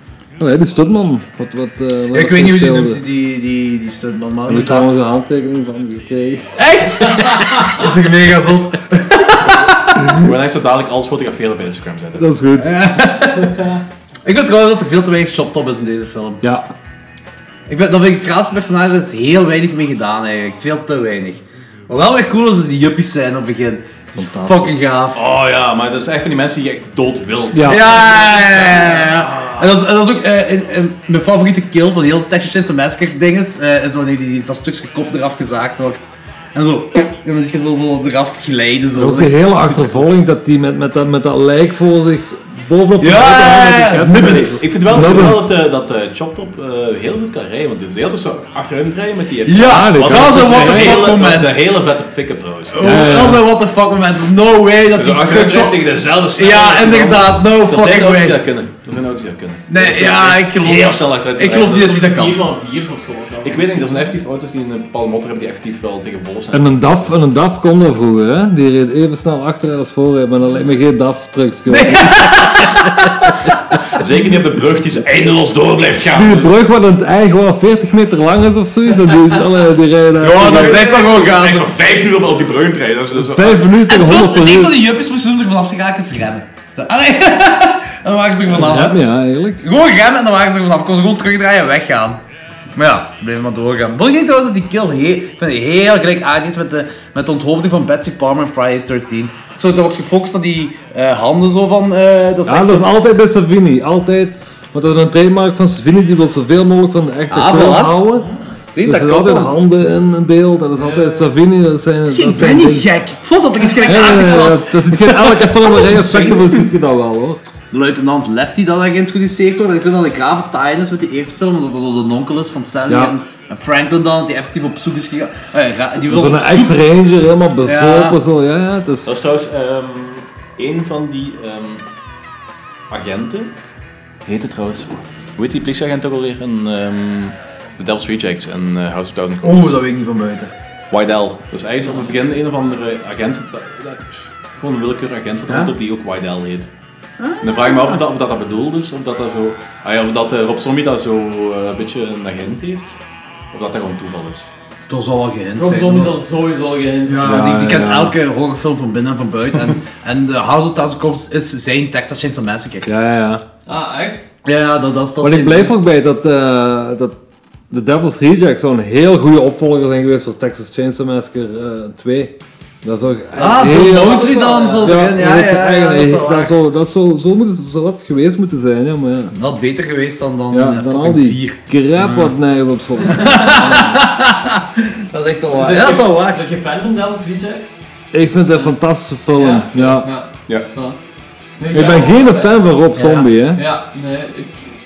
Nee, die Studman. Wat, wat, eh, wat ik weet niet hoe die speelde. noemt, die, die, die, die stuntman, Ik maar heb inderdaad. trouwens een handtekening van gekregen. Echt? dat is echt mega zot. We gaan zo dadelijk alles fotograferen op Instagram zetten. Dat is goed. Ik vind trouwens dat er veel te weinig Shop Top is in deze film. Ja. Ik vind, dat vind ik het raarste personage, er is heel weinig mee gedaan eigenlijk. Veel te weinig. Wat wel weer cool is, is die juppies zijn op het begin. Die is Fucking gaaf. Oh ja, maar dat is echt van die mensen die je echt dood wilt. Ja. Ja, ja, ja, ja, ja. En dat is, en dat is ook eh, en- en mijn favoriete kill van heel de Texas Chainsaw Massacre ding is, eh, is wanneer die, dat stukje kop eraf gezaagd wordt. En zo, en dan zie je zo, zo eraf glijden. Zo. Ook de hele achtervolging dat die met, met, dat, met dat lijk voor zich bovenop de Ja, auto hangt, ja, ja, die ja. cat- Nee, Ik vind wel, ik vind Nubbins. wel dat, eh, dat eh, Chop Top eh, heel goed kan rijden, want die is heel tussen achteruit rijden met die... Ja, dat dat kan. was een what the een fuck hele, Dat is moment. een hele vette pick-up trouwens. Oh, Dat was een what the fuck moment. There's no way dat Dus die achteruit rijden truck... tegen dezelfde snelheid. Ja, inderdaad. No Dat zijn fucking auto's die dat way. kunnen. Dat zijn auto's die dat kunnen. Nee, Dat zijn ja, echt ik geloof- Heel snel achteruit Ik geloof rijden. niet dat die dat Vier kan. van vier of zo. kan. Ik weet niet, dat zijn effectief auto's die een bepaalde motor hebben die effectief wel tegen vol zijn. En een DAF, en een DAF kon er vroeger, hè? Die reed even snel achteruit als vooruit, maar dan lijkt me geen DAF-trucks. Zeker niet op de brug die ze eindeloos door blijft Die gaan. brug wat in het eigen wel 40 meter lang is of zoiets, en die, alle, eh, die rijden daar Ja, dat blijft maar gewoon gaan. Ik zou vijf uur op- op die brug rijden. Dat is dus 5 minuten, En plus, 100 niks van per uur. die juppies moesten doen er vanaf te raken is remmen. Zo, ah, nee. Dan waren ze er vanaf. Ja, ja, eigenlijk. Gewoon remmen en dan waren ze er vanaf. Kon ze gewoon terugdraaien en weggaan. Maar ja, ze bleven maar doorgaan. Vond je trouwens dat die kill heel, ik vind die heel gelijk is met de, met de onthoofding van Betsy Palmer en Friday 13 Ik zag dat wordt gefocust op die eh, handen zo van... eh dat is Ja, echt dat is zo- altijd bij Savini, altijd. Want dat is een trademark van Savini, die wil zoveel mogelijk van de echte Ah, film voilà. houden. Dus Zie, er dat zijn klopt altijd wel. handen in een beeld, en dat is altijd Savini, dat zijn... dat Ik ben zijn niet dingen. gek. Ik vond dat ik iets Nee, nee, nee, gelijkaardigs was. dat- dat zit geen elke film een aspecten voor ziet je dat wel hoor. De luitenant Lefty dat hij geïntroduceerd wordt. En ik vind dat een grave tie is met die eerste film. Dat dat zo de nonkel is van Sally Ja. en, en Franklin dan. Die effectief op zoek is gegaan. Ah ja, ga- die wil Zo'n op zoek- ex-ranger, helemaal bezopen Ja. zo, ja, ja, het is... Dat is trouwens ehm een van die ehm, agenten. Heette trouwens. Hoe heet die politieagent ook alweer? In, ehm The Devil's Rejects en eh, House of Thousand Corpses. Oeh, dat weet ik niet van buiten. Wydell. Dat Dus is eigenlijk op het begin een of andere agent. dat- dat- Gewoon een willekeurig agent wordt dat op die ook Wydell heet. En dan vraag ik me af of dat, of dat, dat bedoeld is, of dat, dat zo, ah ja, of dat eh, Rob Zombie dat zo eh, een beetje een agent heeft, of dat dat gewoon toeval is. Dat zal wel geen Rob zijn. Zombie is want- al sowieso al gehind. Ja, die, die kent elke horrorfilm van binnen en van buiten. en, en de House of Thousand Corpses is zijn Texas Chainsaw Massacre. Ja, ja, ja. Ah, echt? Ja, ja, dat, dat is... Dat Maar is- ik blijf ook bij dat, eh, dat The Devil's Reject zou een heel goede opvolger zijn geweest voor Texas Chainsaw Massacre eh, 2. Dat zou echt Ah, heel- Bill Moseley dan zo Ja, erin. dat Ja, zou ja, ja, echt- dat is wel dat waar. zou, dat zou, zo moet het, zou dat geweest moeten zijn, ja, maar ja. Dat had beter geweest dan, dan, Ja, eh, dan al fucking die vier. crap wat nergens op slot. Dat is echt wel waar. Zit Ja, dat je- is wel waar. Zit je fan van Devil's Rejects? Ik vind het een fantastische film, ja. Ja. Ja. Zo. Nee, Ik ben geen fan van Rob Zombie, hè. Ja, nee. Ik,